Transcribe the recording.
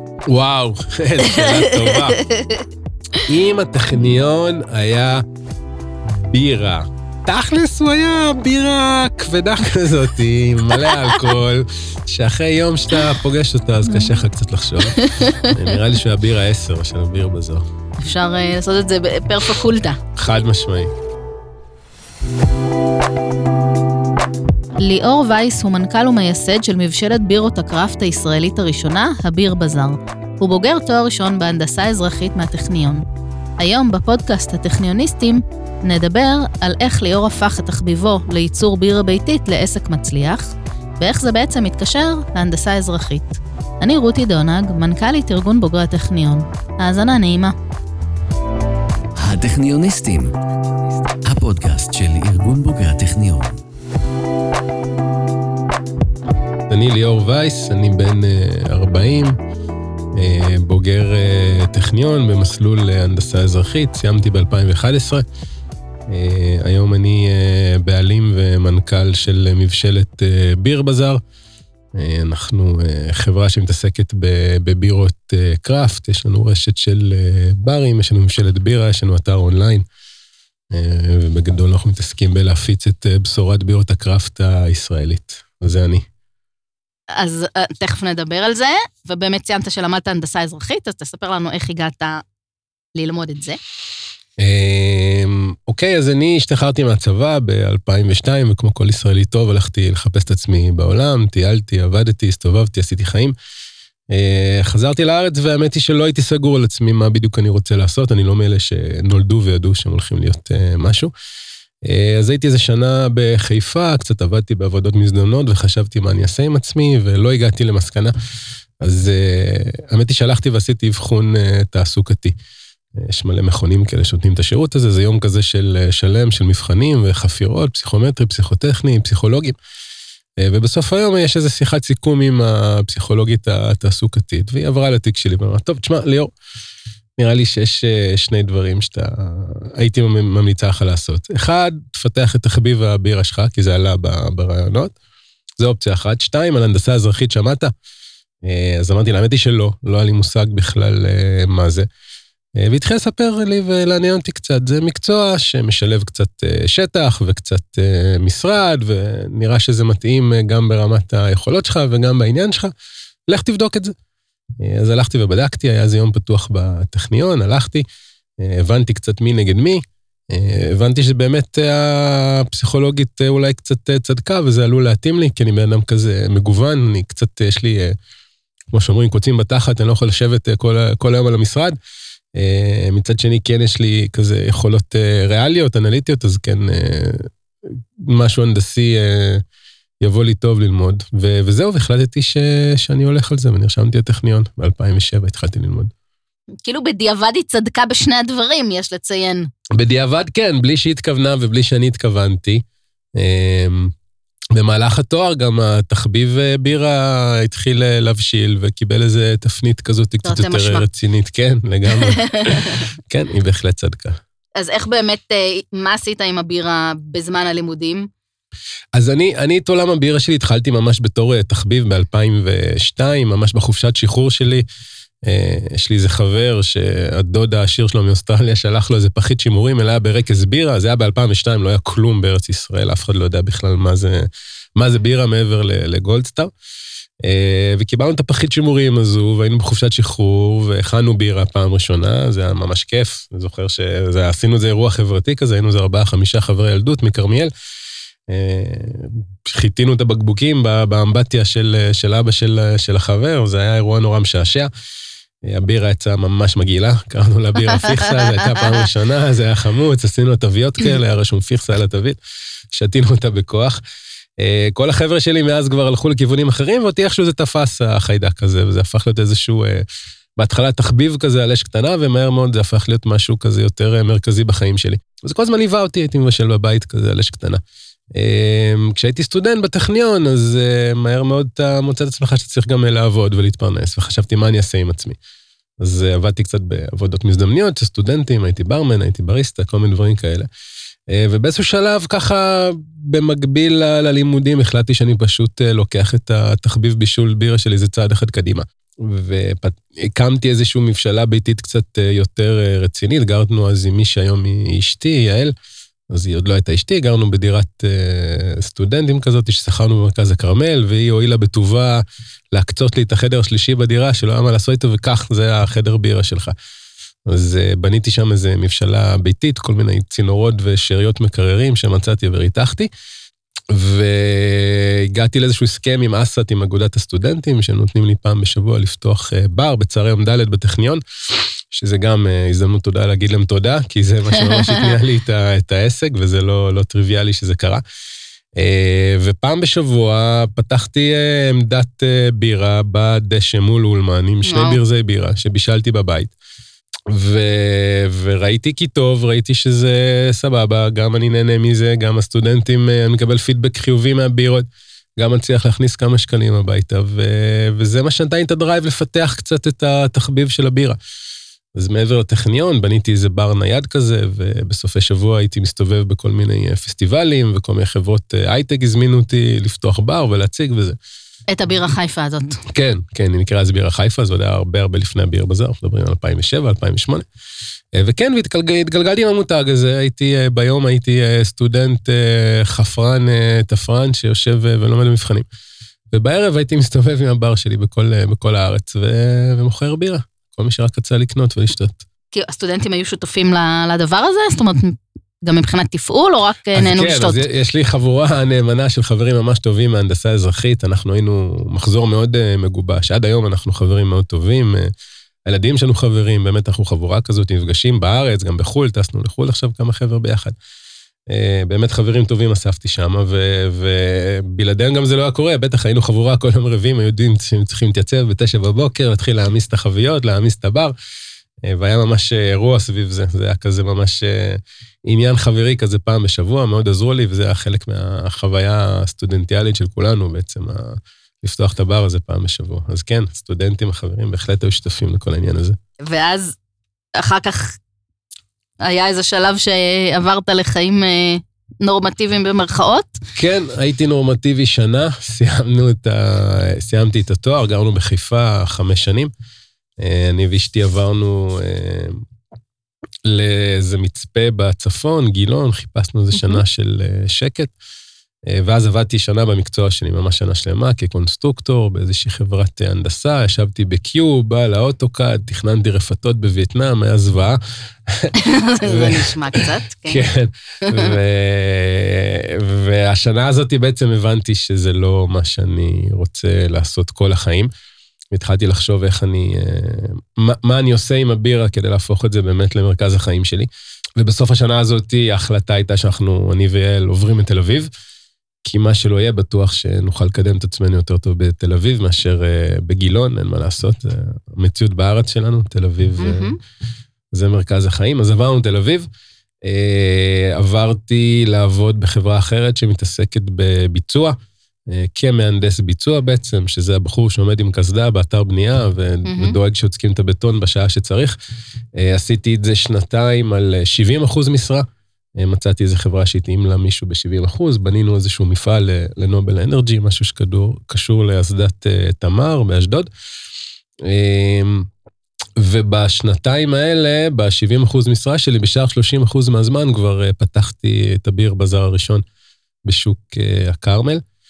וואו, איזה שאלה טובה. אם הטכניון היה בירה, תכלס הוא היה בירה כבדה כזאת, עם מלא אלכוהול, שאחרי יום שאתה פוגש אותו, אז קשה לך קצת לחשוב. נראה לי שהוא היה בירה 10, או של ביר בזו. אפשר uh, לעשות את זה פר פקולטה. חד משמעי. ליאור וייס הוא מנכ"ל ומייסד של מבשלת בירות הקראפט הישראלית הראשונה, הביר בזאר. הוא בוגר תואר ראשון בהנדסה אזרחית מהטכניון. היום בפודקאסט הטכניוניסטים נדבר על איך ליאור הפך את תחביבו לייצור בירה ביתית לעסק מצליח, ואיך זה בעצם מתקשר להנדסה אזרחית. אני רותי דונג, מנכ"לית ארגון בוגרי הטכניון. האזנה נעימה. הטכניוניסטים, הפודקאסט של ארגון בוגרי הטכניון. אני ליאור וייס, אני בן 40, אה, אה, בוגר אה, טכניון במסלול הנדסה אזרחית, סיימתי ב-2011. היום אני בעלים ומנכ"ל של מבשלת ביר בזאר. אנחנו חברה שמתעסקת בבירות קראפט, יש לנו רשת של ברים, יש לנו מבשלת בירה, יש לנו אתר אונליין. ובגדול אנחנו מתעסקים בלהפיץ את בשורת בירות הקראפט הישראלית. וזה אני. אז uh, תכף נדבר על זה, ובאמת ציינת שלמדת הנדסה אזרחית, אז תספר לנו איך הגעת ללמוד את זה. אוקיי, אז אני השתחררתי מהצבא ב-2002, וכמו כל ישראלי טוב, הלכתי לחפש את עצמי בעולם, טיילתי, עבדתי, הסתובבתי, עשיתי חיים. אה, חזרתי לארץ, והאמת היא שלא הייתי סגור על עצמי מה בדיוק אני רוצה לעשות, אני לא מאלה שנולדו וידעו שהם הולכים להיות אה, משהו. אה, אז הייתי איזה שנה בחיפה, קצת עבדתי בעבודות מזדמנות וחשבתי מה אני אעשה עם עצמי, ולא הגעתי למסקנה. אז האמת היא שהלכתי ועשיתי אבחון תעסוקתי. יש מלא מכונים כאלה שנותנים את השירות הזה, זה יום כזה של שלם, של מבחנים וחפירות, פסיכומטרי, פסיכוטכני, פסיכולוגים. ובסוף היום יש איזו שיחת סיכום עם הפסיכולוגית התעסוקתית, והיא עברה לתיק שלי ואמרה, טוב, תשמע, ליאור, נראה לי שיש אה, שני דברים שאתה... הייתי ממליצה לך לעשות. אחד, תפתח את תחביב הבירה שלך, כי זה עלה ברעיונות. זו אופציה אחת. שתיים, על הנדסה אזרחית שמעת? אה, אז אמרתי לה, האמת היא שלא, לא היה לי מושג בכלל אה, מה זה. והתחיל לספר לי ולעניין אותי קצת. זה מקצוע שמשלב קצת שטח וקצת משרד, ונראה שזה מתאים גם ברמת היכולות שלך וגם בעניין שלך. לך תבדוק את זה. אז הלכתי ובדקתי, היה איזה יום פתוח בטכניון, הלכתי, הבנתי קצת מי נגד מי, הבנתי שבאמת הפסיכולוגית אולי קצת צדקה, וזה עלול להתאים לי, כי אני בן אדם כזה מגוון, אני קצת, יש לי, כמו שאומרים, קוצים בתחת, אני לא יכול לשבת כל, כל היום על המשרד. מצד שני, כן יש לי כזה יכולות ריאליות, אנליטיות, אז כן, משהו הנדסי יבוא לי טוב ללמוד, ו- וזהו, והחלטתי ש- שאני הולך על זה, ונרשמתי לטכניון. ב-2007 התחלתי ללמוד. כאילו בדיעבד היא צדקה בשני הדברים, יש לציין. בדיעבד כן, בלי שהיא התכוונה ובלי שאני התכוונתי. במהלך התואר גם התחביב אה, בירה התחיל אה, להבשיל וקיבל איזה תפנית כזאת קצת יותר משמע. רצינית. כן, לגמרי. כן, היא בהחלט צדקה. אז איך באמת, אה, מה עשית עם הבירה בזמן הלימודים? אז אני, אני את עולם הבירה שלי התחלתי ממש בתור תחביב ב-2002, ממש בחופשת שחרור שלי. אה, יש לי איזה חבר שהדוד העשיר שלו מאוסטרליה שלח לו איזה פחית שימורים, אלא היה ברקס בירה, זה היה ב-2002, לא היה כלום בארץ ישראל, אף אחד לא יודע בכלל מה זה, מה זה בירה מעבר לגולדסטאר. אה, וקיבלנו את הפחית שימורים הזו, והיינו בחופשת שחרור, והכנו בירה פעם ראשונה, זה היה ממש כיף. אני זוכר שעשינו איזה אירוע חברתי כזה, היינו איזה ארבעה, חמישה חברי ילדות מכרמיאל. חיטינו את הבקבוקים באמבטיה של, של אבא של, של החבר, זה היה אירוע נורא משעשע. הבירה יצאה ממש מגעילה, קראנו לה בירה פיכסה, זו הייתה פעם ראשונה, זה היה חמוץ, עשינו תוויות כאלה, היה רשום פיכסה על התווית, שתינו אותה בכוח. כל החבר'ה שלי מאז כבר הלכו לכיוונים אחרים, ואותי איכשהו זה תפס החיידק הזה, וזה הפך להיות איזשהו, בהתחלה תחביב כזה על אש קטנה, ומהר מאוד זה הפך להיות משהו כזה יותר מרכזי בחיים שלי. וזה כל הזמן ליווה אותי, הייתי מבשל בבית כזה על אש קטנה. אמ, כשהייתי סטודנט בטכניון, אז אה, מהר מאוד אתה מוצא את עצמך שאתה צריך גם לעבוד ולהתפרנס, וחשבתי מה אני אעשה עם עצמי. אז אה, עבדתי קצת בעבודות מזדמניות של סטודנטים, הייתי ברמן, הייתי בריסטה, כל מיני דברים כאלה. אה, ובאיזשהו שלב, ככה, במקביל ללימודים, החלטתי שאני פשוט לוקח את התחביב בישול בירה שלי איזה צעד אחד קדימה. והקמתי איזושהי מבשלה ביתית קצת יותר רצינית, גרנו אז עם מי שהיום היא אשתי, יעל, אז היא עוד לא הייתה אשתי, גרנו בדירת אה, סטודנטים כזאת ששכרנו במרכז הכרמל, והיא הואילה בטובה להקצות לי את החדר השלישי בדירה, שלא היה מה לעשות איתו, וכך, זה החדר בירה שלך. אז אה, בניתי שם איזה מבשלה ביתית, כל מיני צינורות ושאריות מקררים שמצאתי וריתחתי. והגעתי לאיזשהו הסכם עם אסת, עם אגודת הסטודנטים, שנותנים לי פעם בשבוע לפתוח אה, בר בצהרי יום ד' בטכניון, שזה גם אה, הזדמנות תודה להגיד להם תודה, כי זה מה שממש התניע לי את, את העסק, וזה לא, לא טריוויאלי שזה קרה. אה, ופעם בשבוע פתחתי אה, עמדת בירה בדשא מול אולמן עם שני. ברזי בירה שבישלתי בבית. ו... וראיתי כי טוב, ראיתי שזה סבבה, גם אני נהנה מזה, גם הסטודנטים, אני מקבל פידבק חיובי מהבירות, גם מצליח להכניס כמה שקלים הביתה, ו... וזה מה שנתן לי את הדרייב לפתח קצת את התחביב של הבירה. אז מעבר לטכניון, בניתי איזה בר נייד כזה, ובסופי שבוע הייתי מסתובב בכל מיני אה, פסטיבלים, וכל מיני חברות אה, הייטק הזמינו אותי לפתוח בר ולהציג וזה. את הבירה חיפה הזאת. כן, כן, היא נקראה אז בירה חיפה, זה עוד היה הרבה הרבה לפני הביר בזאר, אנחנו מדברים על 2007, 2008. אה, וכן, והתגלגלתי עם המותג הזה, הייתי, ביום הייתי סטודנט חפרן, תפרן, שיושב ולומד במבחנים. ובערב הייתי מסתובב עם הבר שלי בכל, בכל הארץ, ו... ומוכר בירה. כל מי שרק רצה לקנות ולשתות. כי הסטודנטים היו שותפים לדבר הזה? זאת אומרת, גם מבחינת תפעול, או רק אה, אז נהנו כן, לשתות? אז יש לי חבורה נאמנה של חברים ממש טובים מהנדסה אזרחית, אנחנו היינו מחזור מאוד אה, מגובש. עד היום אנחנו חברים מאוד טובים. אה, הילדים שלנו חברים, באמת אנחנו חבורה כזאת, נפגשים בארץ, גם בחו"ל, טסנו לחו"ל עכשיו כמה חבר'ה ביחד. אה, באמת חברים טובים אספתי שם, ובלעדיהם גם זה לא היה קורה, בטח היינו חבורה כל יום רביעי, היו יודעים שהם צריכים להתייצב בתשע בבוקר, להתחיל להעמיס את החביות, להעמיס את הבר, אה, והיה ממש אה, אירוע סביב זה, זה היה כזה ממש עניין חברי כזה פעם בשבוע, מאוד עזרו לי, וזה היה חלק מהחוויה הסטודנטיאלית של כולנו בעצם, לפתוח את הבר הזה פעם בשבוע. אז כן, סטודנטים, החברים, בהחלט היו שותפים לכל העניין הזה. ואז אחר כך היה איזה שלב שעברת לחיים אה, נורמטיביים במרכאות? כן, הייתי נורמטיבי שנה, סיימנו את ה... סיימתי את התואר, גרנו בחיפה חמש שנים. אה, אני ואשתי עברנו אה, לאיזה מצפה בצפון, גילון, חיפשנו איזה שנה של שקט. אה, ואז עבדתי שנה במקצוע שלי, ממש שנה שלמה, כקונסטרוקטור באיזושהי חברת אה, הנדסה, ישבתי בקיוב, בא לאוטוקאד, תכננתי רפתות בווייטנאם, היה זוועה. זה נשמע קצת, כן. כן. והשנה הזאת בעצם הבנתי שזה לא מה שאני רוצה לעשות כל החיים. והתחלתי לחשוב איך אני, אה, מה, מה אני עושה עם הבירה כדי להפוך את זה באמת למרכז החיים שלי. ובסוף השנה הזאת ההחלטה הייתה שאנחנו, אני ויעל, עוברים לתל אביב, כי מה שלא יהיה, בטוח שנוכל לקדם את עצמנו יותר טוב בתל אביב מאשר אה, בגילון, אין מה לעשות, המציאות בארץ שלנו, תל אביב מהמם. זה מרכז החיים. אז עברנו תל אביב, אה, עברתי לעבוד בחברה אחרת שמתעסקת בביצוע, כמהנדס ביצוע בעצם, שזה הבחור שעומד עם קסדה באתר בנייה. ודואג שיוצקים את הבטון בשעה שצריך. עשיתי את זה שנתיים על אה, 70 אחוז משרה. אה, מצאתי איזה חברה שהתאים לה מישהו ב-70 אחוז, בנינו איזשהו מפעל אה, לנובל אנרג'י, משהו שקשור לאסדת אה, תמר באשדוד. אה, ובשנתיים האלה, ב-70% משרה שלי, בשאר 30% מהזמן כבר פתחתי את הביר בזאר הראשון בשוק הכרמל.